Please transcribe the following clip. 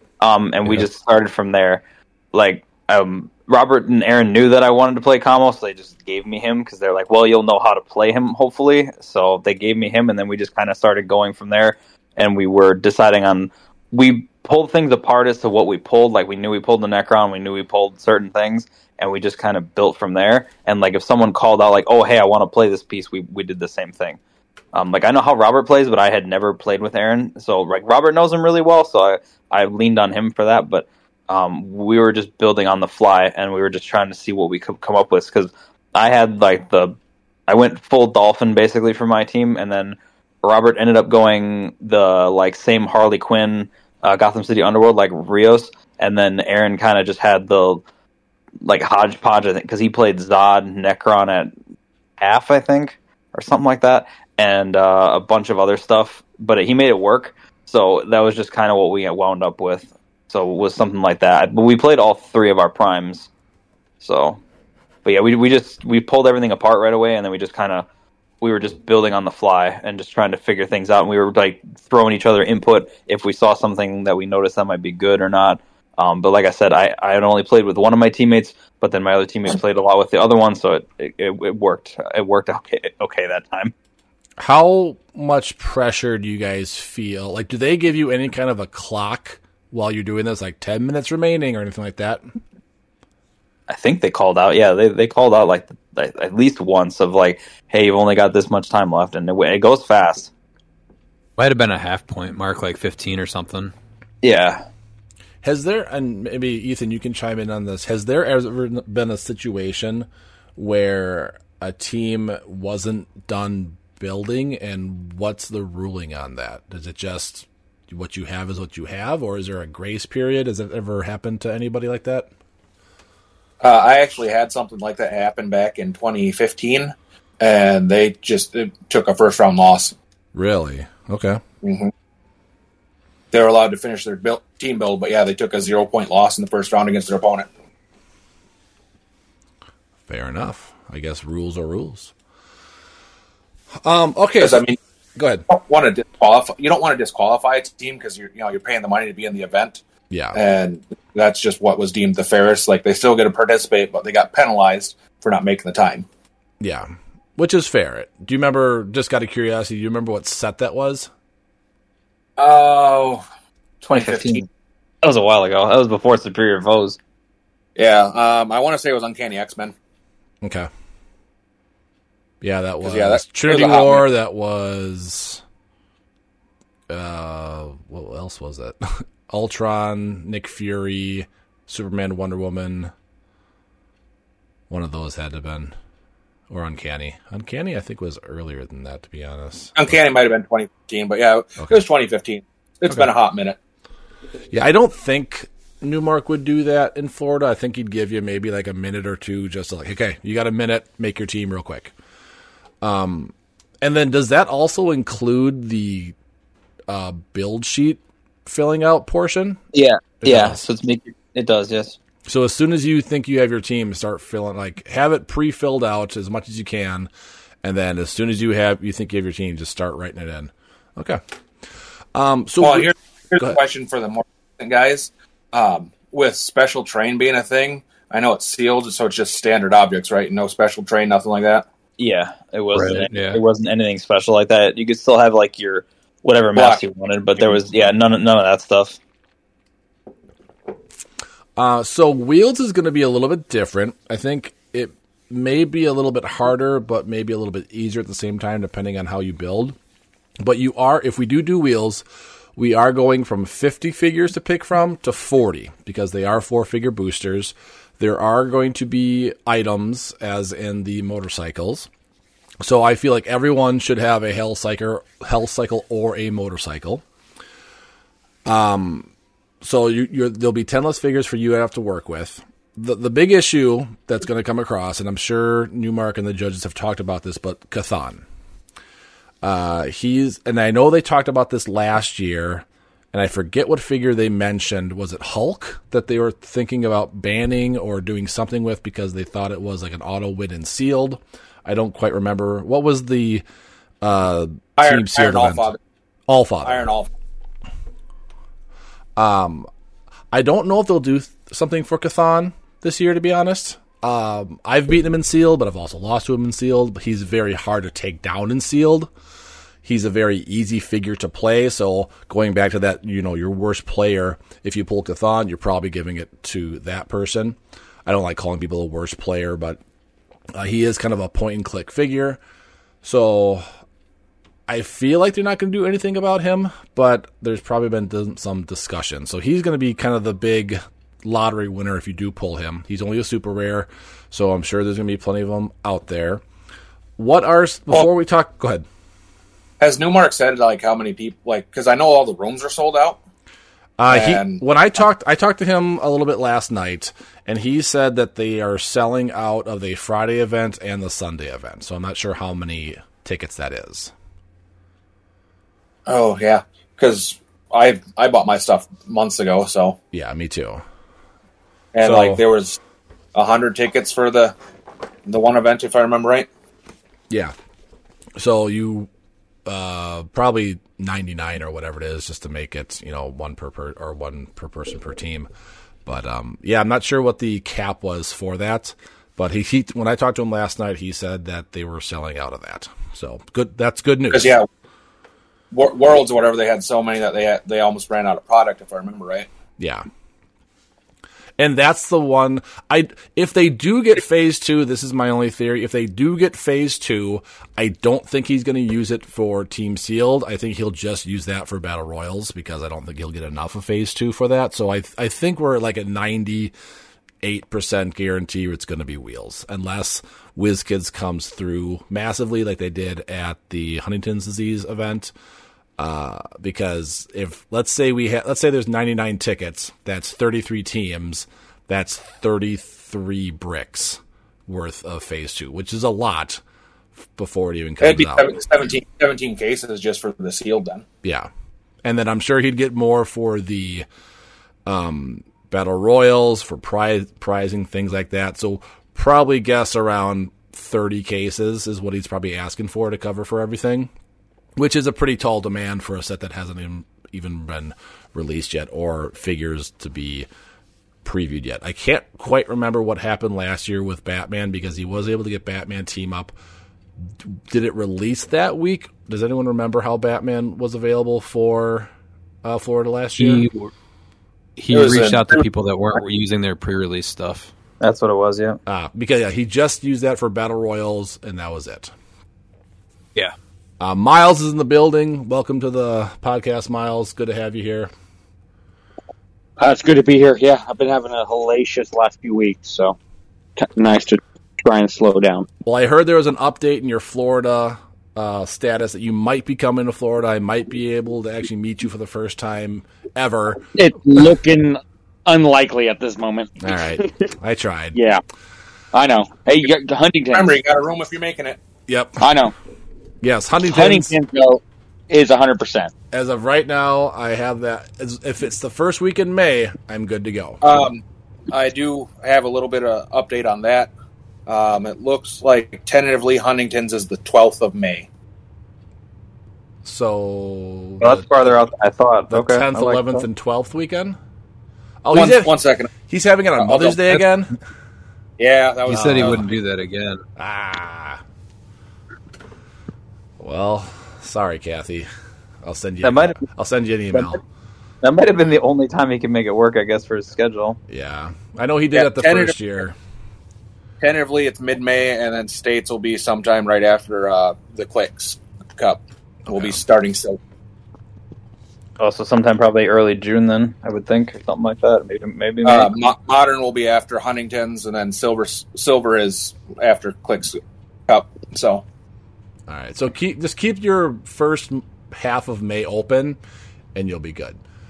Um, and we just started from there. Like, um, Robert and Aaron knew that I wanted to play Kamo, so they just gave me him because they're like, well, you'll know how to play him, hopefully. So they gave me him, and then we just kind of started going from there. And we were deciding on we pulled things apart as to what we pulled. Like we knew we pulled the Nekron, we knew we pulled certain things, and we just kind of built from there. And like if someone called out like, "Oh, hey, I want to play this piece," we we did the same thing. Um, like I know how Robert plays, but I had never played with Aaron, so like Robert knows him really well, so I I leaned on him for that. But um, we were just building on the fly, and we were just trying to see what we could come up with because I had like the I went full dolphin basically for my team, and then Robert ended up going the like same Harley Quinn uh, Gotham City Underworld like Rios, and then Aaron kind of just had the like hodgepodge I think because he played Zod Nekron at half I think or something like that, and uh, a bunch of other stuff, but he made it work. So that was just kind of what we wound up with. So it was something like that. But we played all three of our primes. So, but yeah, we we just we pulled everything apart right away, and then we just kind of we were just building on the fly and just trying to figure things out. And we were like throwing each other input if we saw something that we noticed that might be good or not. Um, but like I said, I, I had only played with one of my teammates, but then my other teammates played a lot with the other one, so it it, it, worked. It worked okay okay that time. How much pressure do you guys feel? Like, do they give you any kind of a clock while you're doing this, like ten minutes remaining or anything like that? I think they called out. Yeah, they they called out like at least once of like, hey, you've only got this much time left, and it, it goes fast. might have been a half point mark, like 15 or something. Yeah. Has there, and maybe Ethan, you can chime in on this. Has there ever been a situation where a team wasn't done building, and what's the ruling on that? Is it just what you have is what you have, or is there a grace period? Has it ever happened to anybody like that? Uh, I actually had something like that happen back in 2015, and they just it took a first round loss. Really? Okay. They were allowed to finish their build, team build, but yeah, they took a zero point loss in the first round against their opponent. Fair enough. I guess rules are rules. Um. Okay. So, I mean, go ahead. you don't want to disqualify. You don't want to disqualify a team because you're you know you're paying the money to be in the event, Yeah. and that's just what was deemed the fairest. Like they still get to participate, but they got penalized for not making the time. Yeah. Which is fair. Do you remember? Just out of curiosity, do you remember what set that was? Oh, 2015. That was a while ago. That was before Superior Foes. yeah. Um, I want to say it was Uncanny X Men. Okay. Yeah, that was yeah, that- Trinity was War. minute. That was. Uh, what else was that? Ultron, Nick Fury, Superman, Wonder Woman. One of those had to have been, or Uncanny. Uncanny, I think, was earlier than that. To be honest, Uncanny might have been 2015, but yeah, it was 2015. It's been a hot minute. Yeah, I don't think Newmark would do that in Florida. I think he'd give you maybe like a minute or two just to like, okay, you got a minute, make your team real quick. Um, and then does that also include the uh, build sheet filling out portion? Yeah. It yeah. does. So it's make it does, yes. So as soon as you think you have your team, start filling like have it pre-filled out as much as you can, and then as soon as you have you think you have your team, just start writing it in. Okay. Um. So Well, we- here's, here's a question for the more guys. Um, with special terrain being a thing, I know it's sealed, so it's just standard objects, right? No special terrain, nothing like that. Yeah. It wasn't Right, yeah. it wasn't anything special like that. You could still have like your whatever mask Black. you wanted, but there was yeah, none of none of that stuff. Uh, so wheels is going to be a little bit different. I think it may be a little bit harder, but maybe a little bit easier at the same time, depending on how you build. But you are, if we do do wheels, we are going from 50 figures to pick from to 40 because they are four figure boosters. There are going to be items, as in the motorcycles. So I feel like everyone should have a hell cycle, hell cycle or a motorcycle. Um, So you, there'll be ten less figures for you to have to work with. The the big issue that's going to come across, and I'm sure Newmark and the judges have talked about this, but Cathan. Uh, he's and I know they talked about this last year, and I forget what figure they mentioned. Was it Hulk that they were thinking about banning or doing something with because they thought it was like an auto win and sealed? I don't quite remember. What was the uh, Iron, team Iron All event? Father. All Father. Iron All. I don't know if they'll do th- something for Cathan this year, to be honest. Um, I've beaten him in sealed, but I've also lost to him in sealed. But he's very hard to take down in sealed. He's a very easy figure to play. So going back to that, you know, your worst player, if you pull Cathan, you're probably giving it to that person. I don't like calling people a worst player, but uh, he is kind of a point and click figure. So I feel like they're not going to do anything about him, but there's probably been some discussion. So he's going to be kind of the big lottery winner if you do pull him. He's only a super rare, so I'm sure there's going to be plenty of them out there. What are before we talk? Go ahead. Has Newmark said like how many people like? Because I know all the rooms are sold out. Uh, he, when I talked, I talked to him a little bit last night, and he said that they are selling out of the Friday event and the Sunday event. So I'm not sure how many tickets that is. Oh yeah, because I I bought my stuff months ago. So Yeah, me too. and So- like there was a hundred tickets for the the one event, if I remember right. Yeah. So you uh probably 99 or whatever it is just to make it, you know, one per, per or one per person per team. But um yeah, I'm not sure what the cap was for that, but he, he when I talked to him last night, he said that they were selling out of that. So good that's good news. Yeah, Wor- Worlds or whatever they had so many that they had, they almost ran out of product, if I remember right. Yeah. And that's the one I if they do get phase 2, this is my only theory. If they do get phase 2, I don't think he's going to use it for team sealed. I think he'll just use that for battle royals because I don't think he'll get enough of phase 2 for that. So I I think we're like at 98% guarantee it's going to be wheels unless WizKids comes through massively like they did at the Huntington's disease event uh, because if let's say we ha- let's say there's 99 tickets, that's 33 teams, that's 33 bricks worth of phase two, which is a lot before it even It'd be out. 17, 17 cases just for the sealed then. Yeah, and then I'm sure he'd get more for the um, battle royals for prize prizing things like that. So probably guess around 30 cases is what he's probably asking for to cover for everything, which is a pretty tall demand for a set that hasn't even, even been released yet or figures to be previewed yet. I can't quite remember what happened last year with Batman because he was able to get Batman team up. Did it release that week? Does anyone remember how Batman was available for uh, Florida last year? He he reached a- out to people that weren't using their pre-release stuff. That's what it was. Yeah. Ah, because yeah, he just used that for battle royals, and that was it. Yeah. Uh, Miles is in the building. Welcome to the podcast, Miles. Good to have you here. Uh, it's good to be here. Yeah, I've been having a hellacious last few weeks, so t- nice to try and slow down. Well, I heard there was an update in your Florida uh, status that you might be coming to Florida. I might be able to actually meet you for the first time ever. It's looking unlikely at this moment. All right, I tried. Yeah, I know. Hey, you got Huntington. Remember, you got a room if you're making it. Yep. I know. Yes, Huntington. Huntington though is hundred percent. As of right now, I have that. If it's the first week in May, I'm good to go. Um, I do have a little bit of update on that. Um, it looks like tentatively Huntington's is the 12th of May. So Well, that's farther out than I thought. the okay. 10th, I like 11th, that. and 12th weekend. Oh, one, he's, ha- one second. he's having it on I'll Mother's Day again. Yeah, that He was. said he uh, wouldn't do that again. Ah. Well, sorry, Kathy. I'll send you. That might have- I'll send you an email. That might have been the only time he could make it work, I guess, for his schedule. Yeah, I know he did Yeah, it the first year. Tentatively, it's mid-May, and then states will be sometime right after uh, the Clicks Cup. We'll Okay. be starting so. Also, sometime probably early June then, I would think, or something like that. Maybe, maybe. Uh. Mo- modern will be after Huntington's, and then silver silver is after Clicks Cup. So All right, so keep just keep your first half of May open, and you'll be good.